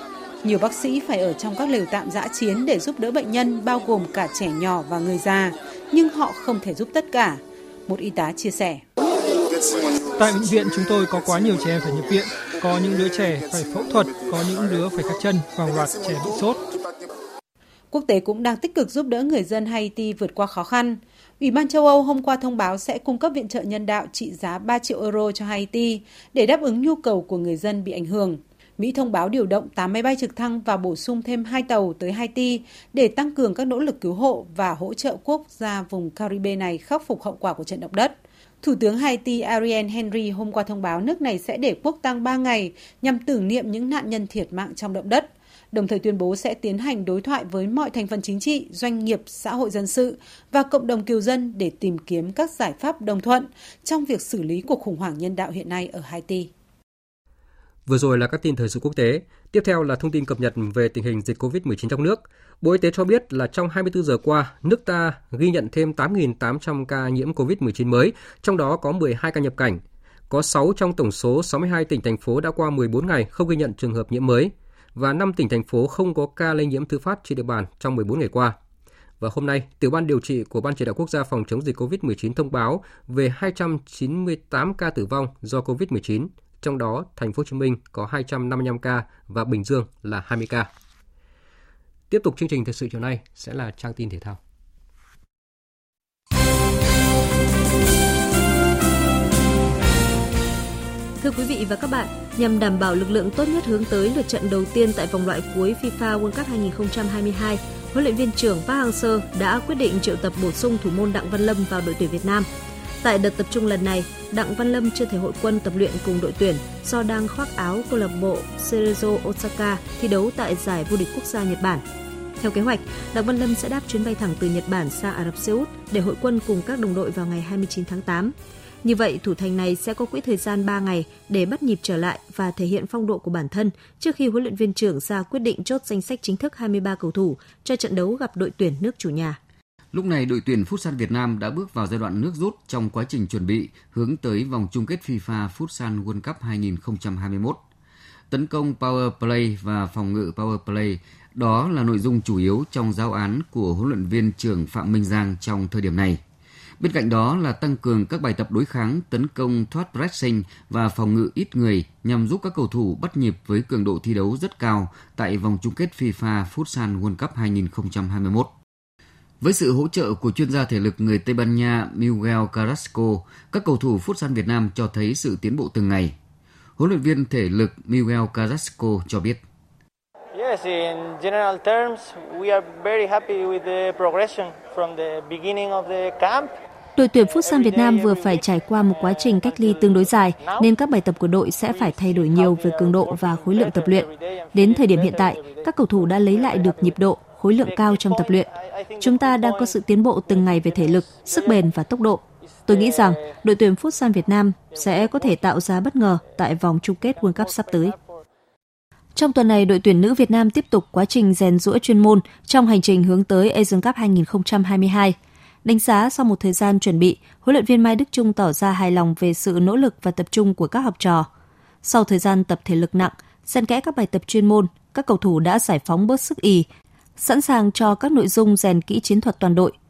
Nhiều bác sĩ phải ở trong các lều tạm giã chiến để giúp đỡ bệnh nhân bao gồm cả trẻ nhỏ và người già, nhưng họ không thể giúp tất cả. Một y tá chia sẻ. Tại bệnh viện chúng tôi có quá nhiều trẻ em phải nhập viện, có những đứa trẻ phải phẫu thuật, có những đứa phải cắt chân và loạt trẻ bị sốt. Quốc tế cũng đang tích cực giúp đỡ người dân Haiti vượt qua khó khăn. Ủy ban châu Âu hôm qua thông báo sẽ cung cấp viện trợ nhân đạo trị giá 3 triệu euro cho Haiti để đáp ứng nhu cầu của người dân bị ảnh hưởng. Mỹ thông báo điều động 8 máy bay trực thăng và bổ sung thêm 2 tàu tới Haiti để tăng cường các nỗ lực cứu hộ và hỗ trợ quốc gia vùng Caribe này khắc phục hậu quả của trận động đất. Thủ tướng Haiti Ariel Henry hôm qua thông báo nước này sẽ để quốc tang 3 ngày nhằm tưởng niệm những nạn nhân thiệt mạng trong động đất đồng thời tuyên bố sẽ tiến hành đối thoại với mọi thành phần chính trị, doanh nghiệp, xã hội dân sự và cộng đồng kiều dân để tìm kiếm các giải pháp đồng thuận trong việc xử lý cuộc khủng hoảng nhân đạo hiện nay ở Haiti. Vừa rồi là các tin thời sự quốc tế. Tiếp theo là thông tin cập nhật về tình hình dịch COVID-19 trong nước. Bộ Y tế cho biết là trong 24 giờ qua, nước ta ghi nhận thêm 8.800 ca nhiễm COVID-19 mới, trong đó có 12 ca nhập cảnh. Có 6 trong tổng số 62 tỉnh thành phố đã qua 14 ngày không ghi nhận trường hợp nhiễm mới và 5 tỉnh thành phố không có ca lây nhiễm thứ phát trên địa bàn trong 14 ngày qua. Và hôm nay, tiểu ban điều trị của Ban chỉ đạo quốc gia phòng chống dịch COVID-19 thông báo về 298 ca tử vong do COVID-19, trong đó thành phố Hồ Chí Minh có 255 ca và Bình Dương là 20 ca. Tiếp tục chương trình thời sự chiều nay sẽ là trang tin thể thao. Thưa quý vị và các bạn, nhằm đảm bảo lực lượng tốt nhất hướng tới lượt trận đầu tiên tại vòng loại cuối FIFA World Cup 2022, huấn luyện viên trưởng Park Hang-seo đã quyết định triệu tập bổ sung thủ môn Đặng Văn Lâm vào đội tuyển Việt Nam. Tại đợt tập trung lần này, Đặng Văn Lâm chưa thể hội quân tập luyện cùng đội tuyển do đang khoác áo câu lạc bộ Cerezo Osaka thi đấu tại giải vô địch quốc gia Nhật Bản. Theo kế hoạch, Đặng Văn Lâm sẽ đáp chuyến bay thẳng từ Nhật Bản sang Ả Rập Xê Út để hội quân cùng các đồng đội vào ngày 29 tháng 8. Như vậy, thủ thành này sẽ có quỹ thời gian 3 ngày để bắt nhịp trở lại và thể hiện phong độ của bản thân trước khi huấn luyện viên trưởng ra quyết định chốt danh sách chính thức 23 cầu thủ cho trận đấu gặp đội tuyển nước chủ nhà. Lúc này, đội tuyển Futsal Việt Nam đã bước vào giai đoạn nước rút trong quá trình chuẩn bị hướng tới vòng chung kết FIFA Futsal World Cup 2021. Tấn công Power Play và phòng ngự Power Play đó là nội dung chủ yếu trong giáo án của huấn luyện viên trưởng Phạm Minh Giang trong thời điểm này. Bên cạnh đó là tăng cường các bài tập đối kháng, tấn công, thoát pressing và phòng ngự ít người nhằm giúp các cầu thủ bắt nhịp với cường độ thi đấu rất cao tại vòng chung kết FIFA Futsal World Cup 2021. Với sự hỗ trợ của chuyên gia thể lực người Tây Ban Nha Miguel Carrasco, các cầu thủ Futsal Việt Nam cho thấy sự tiến bộ từng ngày. Huấn luyện viên thể lực Miguel Carrasco cho biết. Yes, in general terms, we are very happy with the progression from the beginning of the camp Đội tuyển Futsal Việt Nam vừa phải trải qua một quá trình cách ly tương đối dài, nên các bài tập của đội sẽ phải thay đổi nhiều về cường độ và khối lượng tập luyện. Đến thời điểm hiện tại, các cầu thủ đã lấy lại được nhịp độ, khối lượng cao trong tập luyện. Chúng ta đang có sự tiến bộ từng ngày về thể lực, sức bền và tốc độ. Tôi nghĩ rằng đội tuyển Futsal Việt Nam sẽ có thể tạo ra bất ngờ tại vòng chung kết World Cup sắp tới. Trong tuần này, đội tuyển nữ Việt Nam tiếp tục quá trình rèn rũa chuyên môn trong hành trình hướng tới Asian Cup 2022. Đánh giá sau một thời gian chuẩn bị, huấn luyện viên Mai Đức Trung tỏ ra hài lòng về sự nỗ lực và tập trung của các học trò. Sau thời gian tập thể lực nặng, xen kẽ các bài tập chuyên môn, các cầu thủ đã giải phóng bớt sức ý, sẵn sàng cho các nội dung rèn kỹ chiến thuật toàn đội.